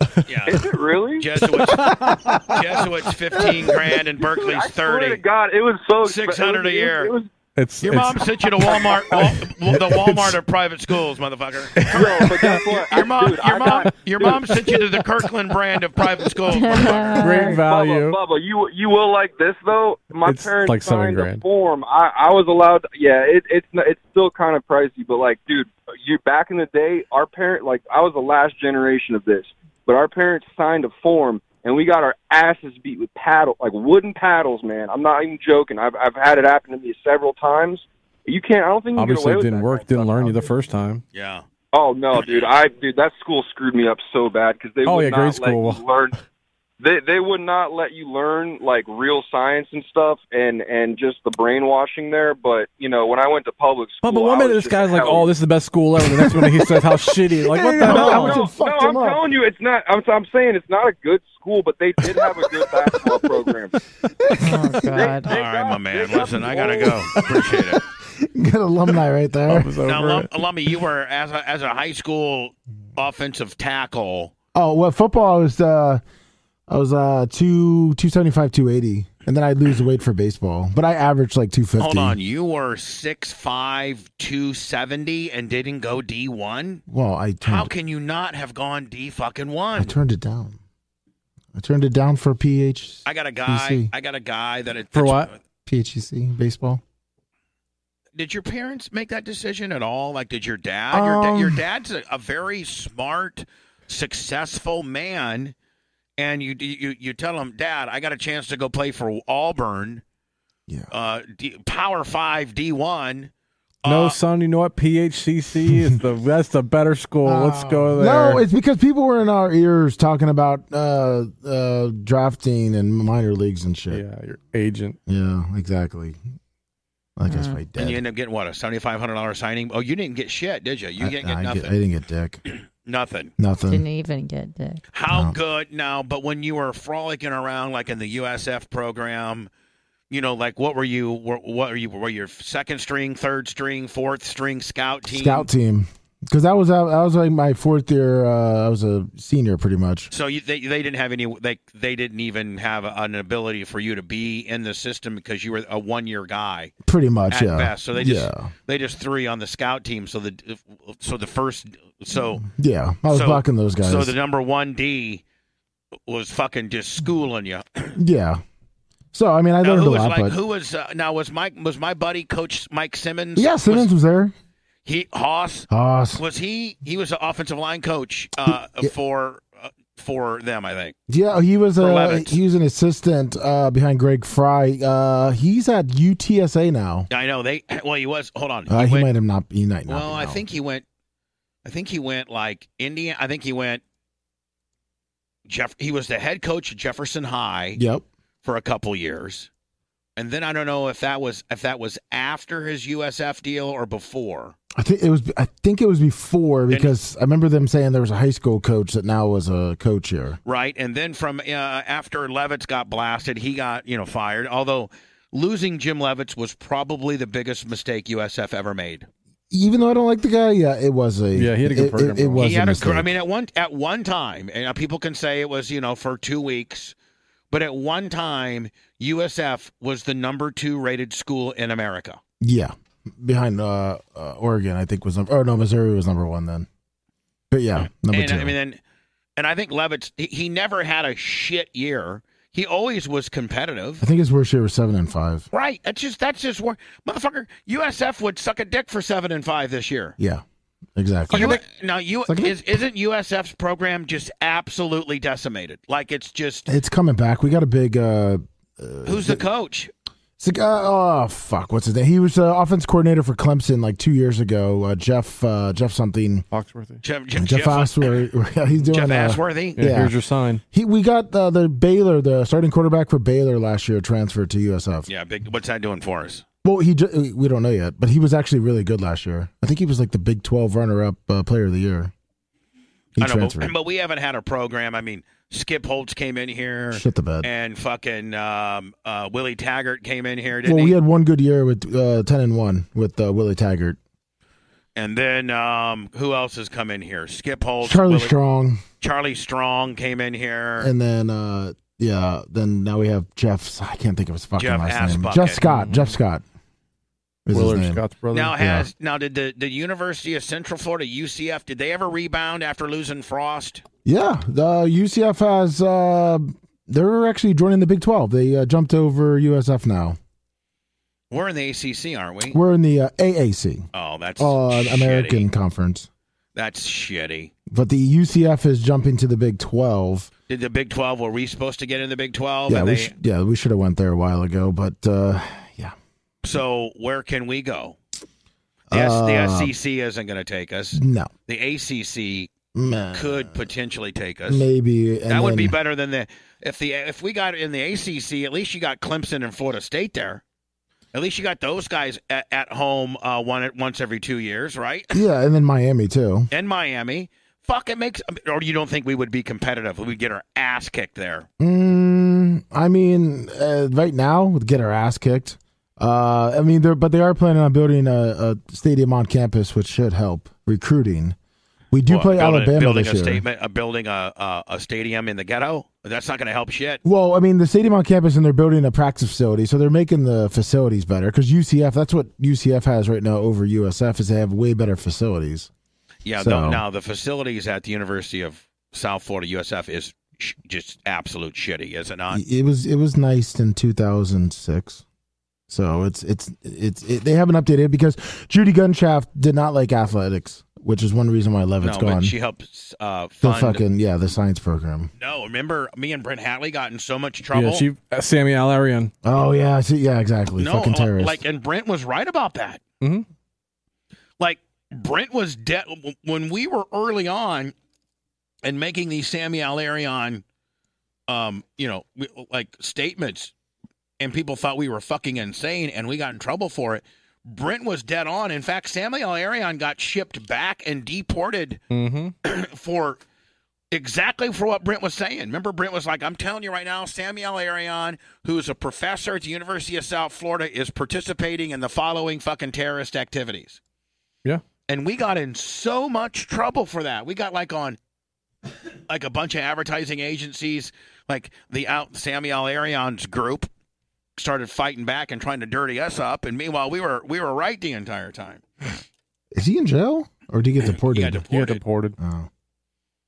yeah. Is it really? Jesuits, Jesuits, fifteen grand, and Berkeley's I swear to thirty. God, it was so expen- 600 a it was- year. It was, It's, Your it's mom sent you to Walmart, Wal- the Walmart of private schools, motherfucker. no, but guess what? I- Your mom, dude, I your mom, got- your mom sent you to the Kirkland brand of private schools. motherfucker. great value. Bubba, Bubba, you you will like this though. My It's parents like seven signed grand. a form. I I was allowed. To, yeah, it, it's n- it's still kind of pricey, but like, dude, you back in the day, our parent like I was the last generation of this, but our parents signed a form. And we got our asses beat with paddle, like wooden paddles, man. I'm not even joking. I've I've had it happen to me several times. You can't. I don't think you can get Obviously, away it with didn't that work. kind of Didn't stuff learn now. you the first time. Yeah. Oh no, dude! I dude, that school screwed me up so bad because they Oh, would yeah, not grade let school. you learn. They they would not let you learn like real science and stuff, and and just the brainwashing there. But you know, when I went to public school, But, but one I minute this was just guy's like, hell- "Oh, this is the best school ever." The next minute he says, "How shitty!" Like, what the No, No, hell? I no, would've fucked no, him I'm up. telling you, it's not. I'm, I'm saying it's not a good school, but they did have a good basketball program. Oh, God. All right, my man. Listen, I gotta go. Appreciate it. Good alumni right there. Now, Lum- Lummy, you were as a, as a high school offensive tackle. Oh well, football. I was uh, I was uh two two seventy five two eighty, and then I lose the weight for baseball, but I averaged like two fifty. Hold on, you were 6'5", 270 and didn't go D one. Well, I How turned can you not have gone D fucking I one? turned it down. I turned it down for PH I got a guy. PC. I got a guy that it, For what? PHEC E baseball. Did your parents make that decision at all? Like, did your dad? your, da- Um, your dad's a, a very smart, successful man, and you you you tell him, Dad, I got a chance to go play for Auburn, Yeah. uh, D, Power Five D one. Uh, uh, No, son, you know what? PHCC is the that's the better school. Let's go Uh, there. Uh, No, it's because people were in our ears talking about uh, uh, drafting and minor leagues and shit. yeah, your agent. Yeah, exactly. I guess my dad. Mm. And you end up getting what a seventy five hundred dollars signing. Oh, you didn't get shit, did you? You I, didn't I get nothing. I didn't get dick. nothing. Nothing. Didn't even get dick. How No. good now? But when you were frolicking around, like in the USF program, you know, like what were you? Were, what were you? Were your second string, third string, fourth string scout team? Scout team. because that was that was like my fourth year. Uh, I was a senior, pretty much. So you, they they didn't have any they they didn't even have an ability for you to be in the system because you were a one year guy Pretty much, at yeah. best. So they just yeah, they just threw you on the scout team. So the so the first so yeah. I was so- blocking those guys. so the number one D was fucking just schooling you. yeah. So I mean, I Now, learned who a was lot, like but who was uh, now was Mike was my buddy Coach Mike Simmons? yeah, Simmons was, there. He Haas Hoss. was he he was an offensive line coach uh, for uh, for them. I think Yeah, he was For a Levitt. he was an assistant uh, behind Greg Fry. Uh, he's at UTSA now. I know they. Well, he was. Hold on. Uh, he went- might have not. He might not. Well, be I now. think he went. I think he went like Indian. I think he went. Jeff. He was the head coach at Jefferson High Yep. for a couple years, and then I don't know if that was if that was after his USF deal or before. I think it was. I think it was before he- because I remember them saying there was a high school coach that now was a coach here. Right, and then from uh, after Levitz got blasted, he got you know fired. Although losing Jim Levitz was probably the biggest mistake USF ever made. Even though I don't like the guy, yeah, it was a Yeah, he had a good it- it- program, It, bro. was he had a a cr- mistake. I mean, at one at one time, and uh, people can say it was you know for two weeks, but at one time USF was the number two rated school in America. yeah, behind uh, uh, Oregon, I think was number. Oh no, Missouri was number one then. But yeah, number and two. I mean, and, and I think Levitz he, he never had a shit year. He always was competitive. I think his worst year was seven and five. Right. That's just that's just where motherfucker USF would suck a dick for seven and five this year. Yeah, exactly. You- now you Suck a dick. is, isn't USF's program just absolutely decimated? Like it's just It's coming back. We got a big. Uh, who's the coach? it's like, uh, oh fuck! What's his name? He was uh, offense coordinator for Clemson like two years ago. Uh, Jeff uh, Jeff something. Foxworthy. Jeff Jeff, Jeff, Osworth. he's doing Jeff uh, Asworthy. Yeah, Yeah. Here's your sign. He we got uh, the Baylor, the starting quarterback for Baylor last year, transferred to USF. Yeah, big. What's that doing for us? Well, he ju- we don't know yet, but he was actually really good last year. I think he was like the Big Twelve runner-up uh, player of the year. He I know, transferred. but, but we haven't had a program. I mean, Skip Holtz came in here, Shit the bed. and fucking um, uh, Willie Taggart came in here, didn't Well, we he? had one good year with uh, ten and one with uh, Willie Taggart, and then um, who else has come in here? Skip Holtz, Charlie Oh, Willie- Strong, Charlie Strong came in here. and then uh, yeah, then now we have Jeff's. I can't think of his fucking Jeff Mm-hmm. last name. Assbucket. Jeff Scott. Jeff Scott. Is his Willard name. Scott's brother. now has now did the the University of Central Florida UCF did they ever rebound after losing Frost? Yeah, the UCF has. Uh, they're actually joining the Big Twelve. They uh, jumped over USF now. We're in the ACC, aren't we? We're in the uh, AAC, oh, that's uh, shitty. American Conference, That's shitty. but the UCF is jumping to the Big Twelve. Did the Big Twelve? Were we supposed to get in the Big Twelve? yeah, and we Oh, they- sh- yeah we should have went there a while ago, but uh, yeah, So where can we go? The, S- Uh, the SEC isn't going to take us. no, The ACC Meh. could potentially take us. maybe uh, and that would be then- better than the if the if we got in the ACC. At least you got Clemson and Florida State there. At least you got those guys at, at home uh, one once every two years, right? yeah, and then Miami too. And Miami. Fuck, it makes. Or you don't think we would be competitive? We'd get our ass kicked there. Mm, I mean, uh, right now we'd get our ass kicked. Uh, I mean, they're but they are planning on building a, a stadium on campus, which should help recruiting. We do Well, play building- Alabama building this a year. statement, uh, building a, a a stadium in the ghetto. That's not going to help shit. Well, I mean, the stadium on campus and they're building a practice facility, so they're making the facilities better. Because UCF, that's what UCF has right now over USF, is they have way better facilities. Yeah, So- though now the facilities at the University of South Florida USF is sh- just absolute shitty, is it not? it was it was nice in 2006, so it's it's it's it, they haven't updated it because Judy Gunshaft did not like athletics, which is one reason why no, Levitt's gone. but she helps uh, the fund. fucking yeah, the science program. no, remember me and Brent Hatley got in so much trouble. Yeah, she, uh, Sammy Alarian. Oh yeah, I see, yeah, exactly. no, fucking uh, terrorist. like, and Brent was right about that. Mhm. Like Brent was de- when we were early on and making these Sammy Alarion, um, you know, we- like statements, and people thought we were fucking insane, and we got in trouble for it. Brent was dead on. In fact, Sammy Alarion got shipped back and deported Mm-hmm. for exactly for what Brent was saying. Remember, Brent was like, I'm telling you right now, Samuel Arion, who's a professor at the University of South Florida, is participating in the following fucking terrorist activities. Yeah. and we got in so much trouble for that. We got like on like a bunch of advertising agencies, like the out Samuel Arion's group started fighting back and trying to dirty us up, and meanwhile we were we were right the entire time. Is he in jail or did he get He deported? got You got deported. deported. oh.